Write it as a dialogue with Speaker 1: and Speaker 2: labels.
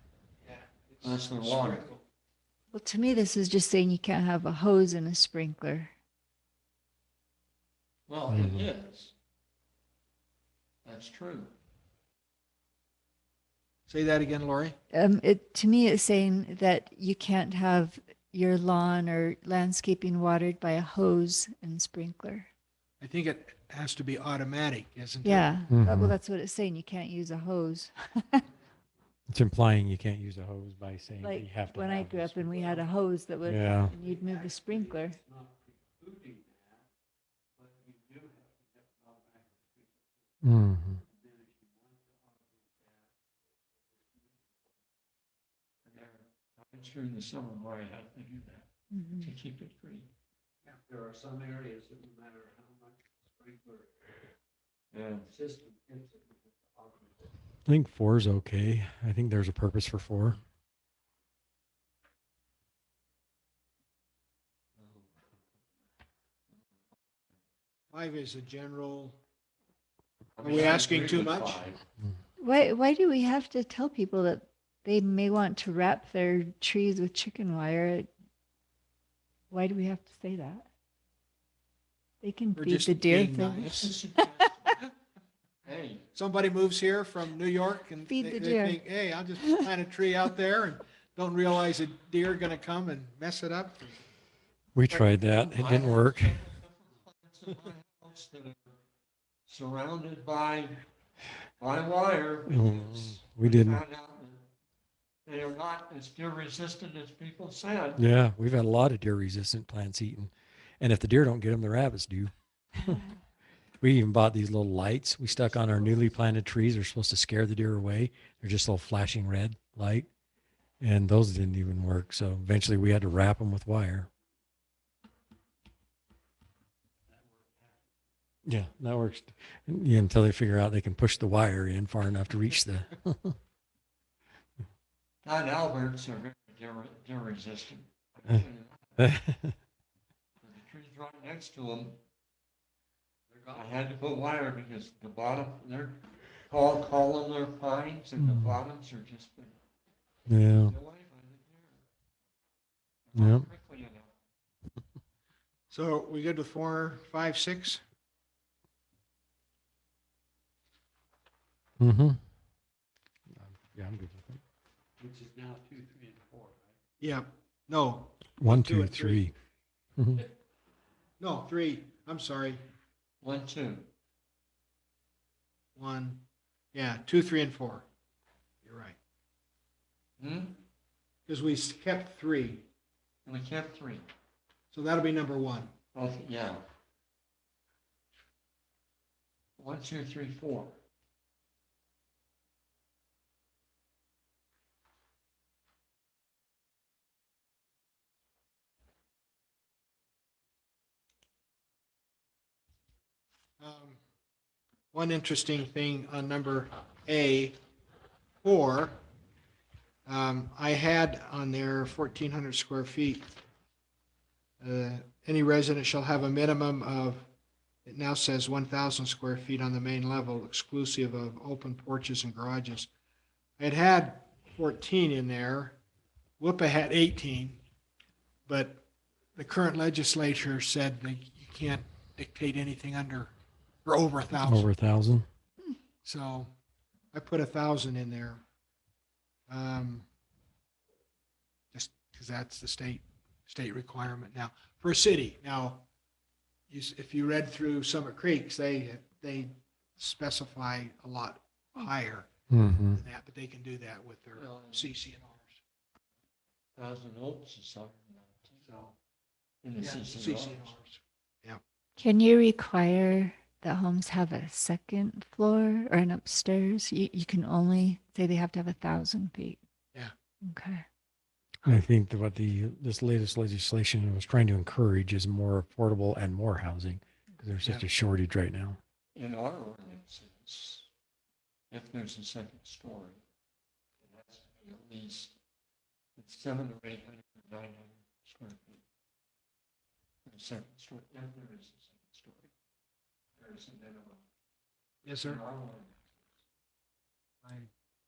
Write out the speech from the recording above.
Speaker 1: Yeah, it's
Speaker 2: That's not long.
Speaker 1: sprinkle.
Speaker 3: Well, to me, this is just saying you can't have a hose and a sprinkler.
Speaker 1: Well, it
Speaker 2: Mhm.
Speaker 1: is. That's true.
Speaker 2: Say that again, Lori.
Speaker 3: Um, it, to me, it's saying that you can't have your lawn or landscaping watered by a hose and sprinkler.
Speaker 2: I think it has to be automatic, isn't it?
Speaker 3: Yeah, that- well,
Speaker 4: Mhm.
Speaker 3: that's what it's saying. You can't use a hose.
Speaker 4: It's implying you can't use a hose by saying that you
Speaker 3: Like
Speaker 4: have to.
Speaker 3: when I
Speaker 4: have
Speaker 3: grew
Speaker 4: a
Speaker 3: up and we
Speaker 4: sprinkler.
Speaker 3: had a hose that would,
Speaker 4: Yeah.
Speaker 3: and you'd move the sprinkler.
Speaker 4: Mhm.
Speaker 1: And there- I've been sure in the summer, Lori, how to do that
Speaker 3: Mhm.
Speaker 1: to keep it green.
Speaker 5: There are some areas that no matter how much sprinkler
Speaker 1: Yeah.
Speaker 5: system hits it, it's automatic.
Speaker 4: I think four is okay. I think there's a purpose for four.
Speaker 2: Five is a general, Are we asking too much?
Speaker 3: Why, why do we have to tell people that they may want to wrap their trees with chicken wire? It- Why do we have to say that? They can
Speaker 2: we're
Speaker 3: feed
Speaker 2: just
Speaker 3: the deer
Speaker 2: being
Speaker 3: thing.
Speaker 2: nice.
Speaker 1: Hey,
Speaker 2: Somebody moves here from New York and they
Speaker 3: Feed
Speaker 2: they
Speaker 3: the deer.
Speaker 2: think, hey, I'll just plant a tree out there and don't realize a deer going to come and mess it up.
Speaker 4: We tried that. It didn't work.
Speaker 1: Surrounded by, by wire.
Speaker 4: Mm,
Speaker 1: because
Speaker 4: We
Speaker 1: we
Speaker 4: didn't.
Speaker 1: found out that They are not as deer resistant as people said.
Speaker 4: Yeah, we've had a lot of deer resistant plants eaten. And if the deer don't get them, the rabbits do. we even bought these little lights we stuck on our newly planted trees. They're supposed to scare the deer away. They're just a little flashing red light. And those didn't even work. So eventually we had to wrap them with wire. Yeah, that works yeah, until they figure out they can push the wire in far enough to reach the.
Speaker 1: Not Alberts are very deer, deer resistant.
Speaker 4: Uh.
Speaker 1: The trees right next to them,
Speaker 5: They're
Speaker 1: I
Speaker 5: gone.
Speaker 1: had to put wire because the bottom, they're tall columnar pines and the
Speaker 4: Mm.
Speaker 1: bottoms are just. been
Speaker 4: yeah.
Speaker 1: eaten away by the deer. Not
Speaker 4: Yep.
Speaker 1: quickly enough.
Speaker 2: So we good with four, five, six?
Speaker 4: Mm-hmm. Yeah, I'm good with it.
Speaker 5: Which is now two, three, and four, right?
Speaker 2: Yeah, no,
Speaker 4: One,
Speaker 2: two,
Speaker 4: two,
Speaker 2: and three.
Speaker 4: three. Mhm.
Speaker 2: no, three. I'm sorry.
Speaker 1: One, two.
Speaker 2: One, yeah, two, three, and four. You're right.
Speaker 1: Hmm?
Speaker 2: Because we s- kept three.
Speaker 1: And we kept three.
Speaker 2: So that'll be number one.
Speaker 1: Okay, yeah. One, two, three, four.
Speaker 2: Um, One interesting thing on number A, four, um, I had on there fourteen hundred square feet. Uh, Any resident shall have a minimum of, it now says one thousand square feet on the main level exclusive of open porches and garages. It had fourteen in there, Whoopa had eighteen, but the current legislature said that you can't dictate anything under, or over a thousand.
Speaker 4: Over a thousand.
Speaker 2: So I put a thousand in there. Um, just because that's the state, state requirement now for a city. Now, you, s- if you read through Summit Creeks, they, they specify a lot higher
Speaker 4: Mm-hmm.
Speaker 2: than that, but they can do that with their
Speaker 1: Well, and
Speaker 2: CCNRs.
Speaker 1: Thousand volts is something. like
Speaker 2: So,
Speaker 1: that. In the
Speaker 2: yeah,
Speaker 1: CCR.
Speaker 2: CCNRs.
Speaker 3: Can you require that homes have a second floor or an upstairs? You, you can only say they have to have a thousand feet.
Speaker 2: Yeah.
Speaker 3: Okay.
Speaker 4: I think that what the this latest legislation was trying to encourage is more affordable and more housing because there's such a shortage right now.
Speaker 1: in our ordinances, if there's a second story, it has to be at least it's seven or eight hundred or nine hundred square feet. For the second story, if there is a second story, there is a minimum.
Speaker 2: Yes,
Speaker 1: in
Speaker 2: sir.
Speaker 1: our ordinances.
Speaker 2: I